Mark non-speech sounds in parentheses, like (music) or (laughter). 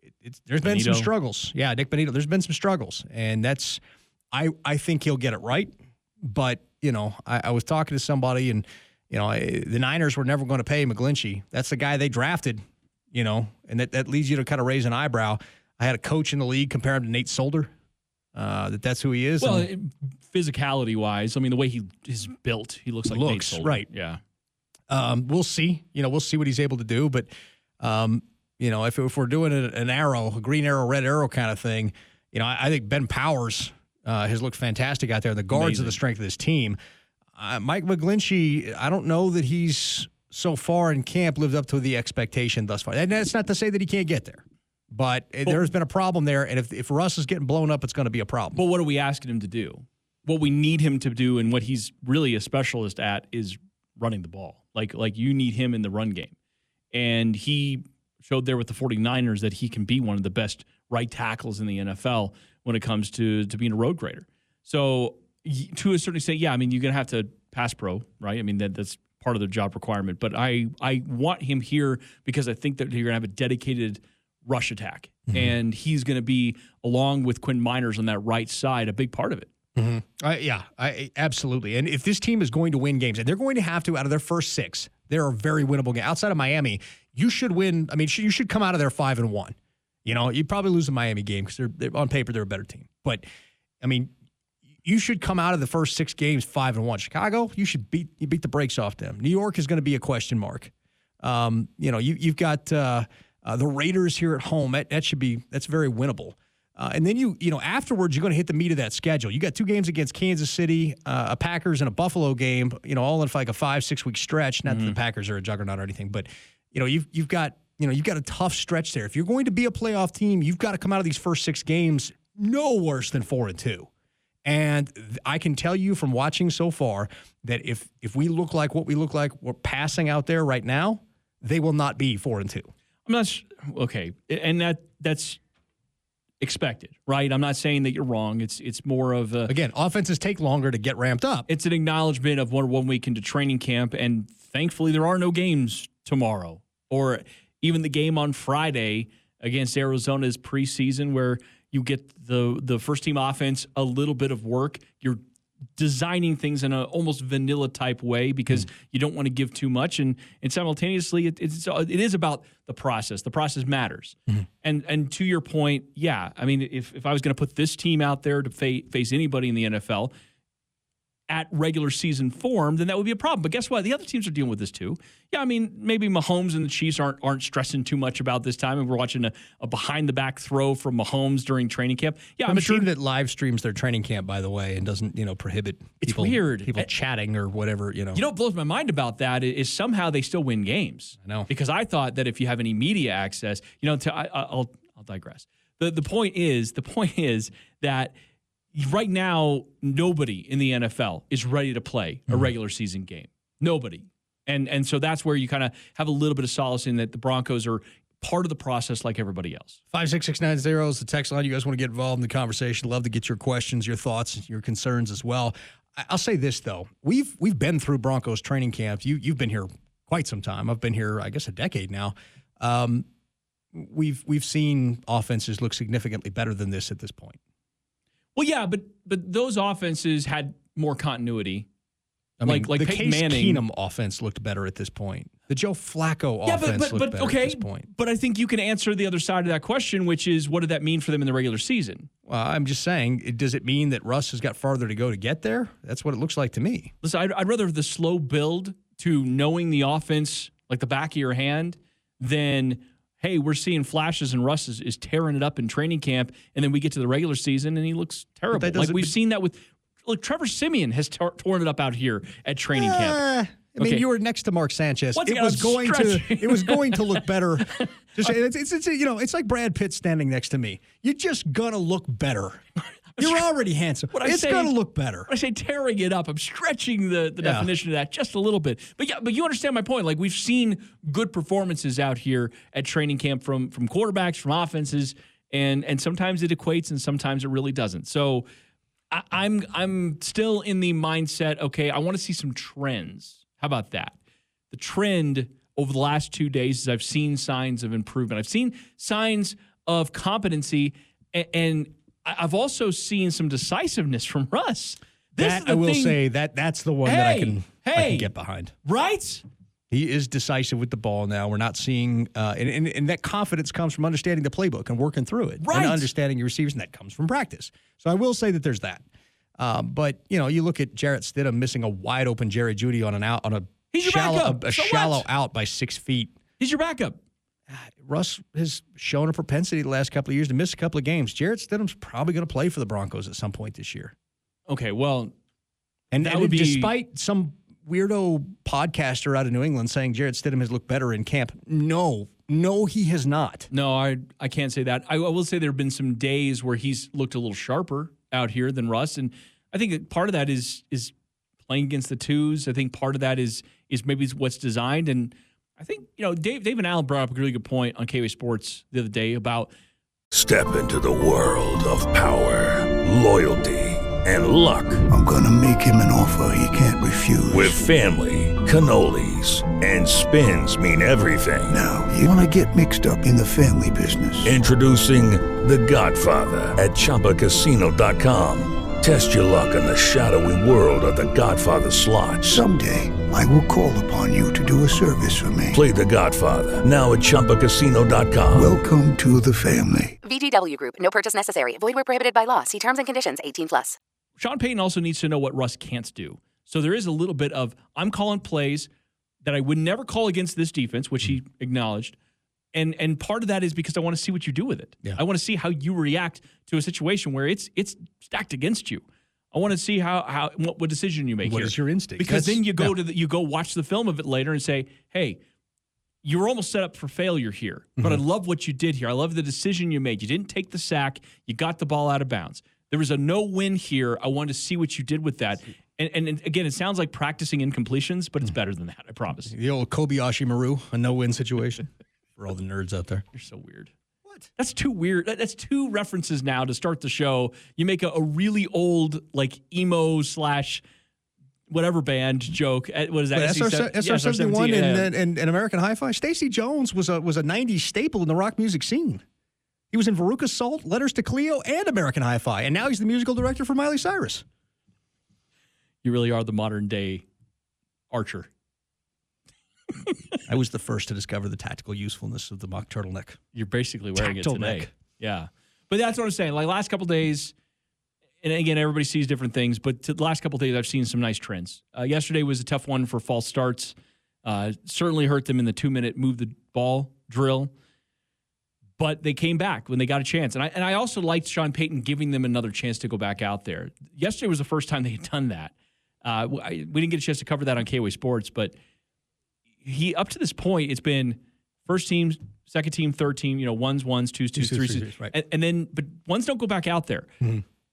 it's, there's been some struggles. Yeah, Nik Bonitto. There's been some struggles, and that's. I I think he'll get it right, but you know, I, I was talking to somebody, and you know, I, the Niners were never going to pay McGlinchey. That's the guy they drafted. You know, and that, that leads you to kind of raise an eyebrow. I had a coach in the league compare him to Nate Solder uh, that that's who he is. Well, and physicality wise, I mean, the way he is built, he looks like Nate Looks, Solder. right. Yeah. Um, we'll see. You know, we'll see what he's able to do. But um, you know, if, if we're doing an arrow, a green arrow, red arrow kind of thing, you know, I, I think Ben Powers uh, has looked fantastic out there. The guards Amazing. are the strength of this team. Uh, Mike McGlinchey, I don't know that he's so far in camp lived up to the expectation thus far. And that's not to say that he can't get there. But uh, there's been a problem there, and if, if Russ is getting blown up, it's going to be a problem. But what are we asking him to do? What we need him to do and what he's really a specialist at is running the ball. Like like you need him in the run game. And he showed there with the 49ers that he can be one of the best right tackles in the NFL when it comes to to being a road grader. So to a certain extent, yeah, I mean you're gonna have to pass pro, right? I mean that that's part of the job requirement. But I I want him here because I think that you're gonna have a dedicated rush attack. Mm-hmm. And he's gonna be along with Quinn Meinerz on that right side, a big part of it. Uh, yeah, I, absolutely. And if this team is going to win games, and they're going to have to out of their first six, there are very winnable games. Outside of Miami, you should win. I mean, you should come out of there five and one. You know, you probably lose the Miami game because they're, they're on paper they're a better team. But I mean, you should come out of the first six games five and one. Chicago, you should beat you beat the brakes off them. New York is going to be a question mark. Um, you know, you you've got uh, uh, the Raiders here at home. That, that should be that's very winnable. Uh, and then you you know afterwards you're going to hit the meat of that schedule. You got two games against Kansas City, uh, a Packers and a Buffalo game. You know, all in like a five six week stretch. Not that the Packers are a juggernaut or anything, but you know you've you've got you know you've got a tough stretch there. If you're going to be a playoff team, you've got to come out of these first six games no worse than four and two. And I can tell you from watching so far that if if we look like what we look like, we're passing out there right now, they will not be four and two. I'm not s- okay, and that that's expected, right? I'm not saying that you're wrong. It's it's more of a Again, offenses take longer to get ramped up. it's an acknowledgement of one one week into training camp, and thankfully there are no games tomorrow or even the game on Friday against Arizona's preseason where you get the the first team offense a little bit of work. You're designing things in a almost vanilla type way because hmm. you don't want to give too much. And and simultaneously it, it's it is about the process. The process matters. Mm-hmm. And and to your point yeah i mean if, if i was going to put this team out there to fa- face anybody in the nfl at regular season form, then that would be a problem. But guess what? The other teams are dealing with this too. Yeah, I mean, maybe Mahomes and the Chiefs aren't aren't stressing too much about this time, and we're watching a, a behind the back throw from Mahomes during training camp. Yeah, I'm I'm sure team that live streams their training camp, by the way, and doesn't you know prohibit It's people, weird. people I- chatting or whatever. You know, You know what blows my mind about that is, somehow they still win games. I know. because I thought that if you have any media access, you know, to, I- I'll I'll digress. the The point is the (laughs) point is that right now nobody in the NFL is ready to play a regular season game. Nobody, and and so that's where you kind of have a little bit of solace in that the Broncos are part of the process like everybody else. Five six six nine zero is the text line. You guys want to get involved in the conversation? Love to get your questions, your thoughts, your concerns as well. I'll say this though: we've we've been through Broncos training camps. You you've been here quite some time. I've been here, I guess, a decade now. Um, we've we've seen offenses look significantly better than this at this point. Well, yeah, but but those offenses had more continuity. I mean, Like- like the Peyton Case Manning- Keenum offense looked better at this point. The Joe Flacco Yeah, offense but but, looked but better okay. at this point. But I think you can answer the other side of that question, which is what did that mean for them in the regular season? Well, I'm just saying, it, does it mean that Russ has got farther to go to get there? That's what it looks like to me. Listen, I'd, I'd rather the slow build to knowing the offense like the back of your hand than hey, we're seeing flashes and Russ is, is tearing it up in training camp, and then we get to the regular season and he looks terrible. Like we've but- seen that with like Trevor Siemian has tor- torn it up out here at training camp. Uh, I mean, Okay. you were next to Mark Sanchez. Once it again, was I'm going stretching. to it was going to look better. (laughs) Just it's, it's, it's you know it's like Brad Pitt standing next to me. You're just gonna look better. You're already handsome. What I it's gonna look better. When I say tearing it up, I'm stretching the, the Yeah. definition of that just a little bit. But yeah, but you understand my point. Like we've seen good performances out here at training camp from from quarterbacks, from offenses, and and sometimes it equates and sometimes it really doesn't. So I, I'm I'm still in the mindset. Okay, I want to see some trends. How about that? The trend over the last two days is I've seen signs of improvement. I've seen signs of competency, and, I've also seen some decisiveness from Russ. This is that the I will thing- say that that's the one that I Hey, can I can get behind. right? He is decisive with the ball now. We're not seeing, uh, and, and, and that confidence comes from understanding the playbook and working through it, Right. and understanding your receivers, and that comes from practice. So I will say that there's that. Um, but you know, you look at Jarrett Stidham missing a wide open Jerry Jeudy on an out on a He's your shallow backup. a, a So what? shallow out by six feet. He's your backup. Russ has shown a propensity the last couple of years to miss a couple of games. Jarrett Stidham's probably going to play for the Broncos at some point this year. Okay, well, And That and would be- despite some weirdo podcaster out of New England saying Jarrett Stidham has looked better in camp, no, no, he has not. no, I I can't say that. I, I will say there have been some days where he's looked a little sharper out here than Russ, and I think part of that is is playing against the twos. I think part of that is is maybe what's designed, and I think you know Dave Dave and Allen brought up a really good point on KW Sports the other day about Step into the world of power, loyalty, and luck. I'm gonna make him an offer he can't refuse. With family, cannolis, and spins mean everything. now, you wanna get mixed up in the family business. Introducing The Godfather at ChumbaCasino.com. Test your luck in the shadowy world of The Godfather slot. Someday, I will call upon you to do a service for me. Play The Godfather now at ChumbaCasino.com. Welcome to the family. VGW Group. No purchase necessary. Void where prohibited by law. See terms and conditions. 18 plus. Sean Payton also needs to know what Russ can't do. So there is a little bit of I'm calling plays that I would never call against this defense, which he acknowledged. And and part of that is because I want to see what you do with it. Yeah. I want to see how you react to a situation where it's it's stacked against you. I want to see how how what, what decision you make What here. is your instinct? Because That's- then you go yeah. to the, you go watch the film of it later and say, "Hey, you were almost set up for failure here, but I Mm-hmm. love what you did here. I love the decision you made. You didn't take the sack. You got the ball out of bounds. There was a no win here. I wanted to see what you did with that. And, and, and again, it sounds like practicing incompletions, but it's better than that. I promise. The old Kobayashi Maru, a no-win situation (laughs) for all the nerds out there. You're so weird. What? That's too weird. That- That's two references now to start the show. You make a, a really old like emo slash whatever band joke. What is that? But SC- SR, yeah, SR seventy one yeah. and, and, and American Hi-Fi. Stacy Jones was a was a '90s staple in the rock music scene. He was in Veruca Salt, Letters to Cleo, and American Hi-Fi, and now he's the musical director for Miley Cyrus. you really are the modern day Archer. I was the first to discover the tactical usefulness of the mock turtleneck. You're basically wearing it Tactile today. neck. Yeah. But that's what I'm saying. Like last couple days, and again, everybody sees different things, but to the last couple days, I've seen some nice trends. Uh, yesterday was a tough one for false starts. Uh, certainly hurt them in the two minute move the ball drill, but they came back when they got a chance. And I, and I also liked Sean Payton giving them another chance to go back out there. Yesterday was the first time they had done that. Uh, I- we didn't get a chance to cover that on KWay Sports, but he up to this point it's been first team, second team, third team. You know, ones, ones, twos, twos, Twos, threes, right. and, and then but ones don't go back out there. Mm-hmm.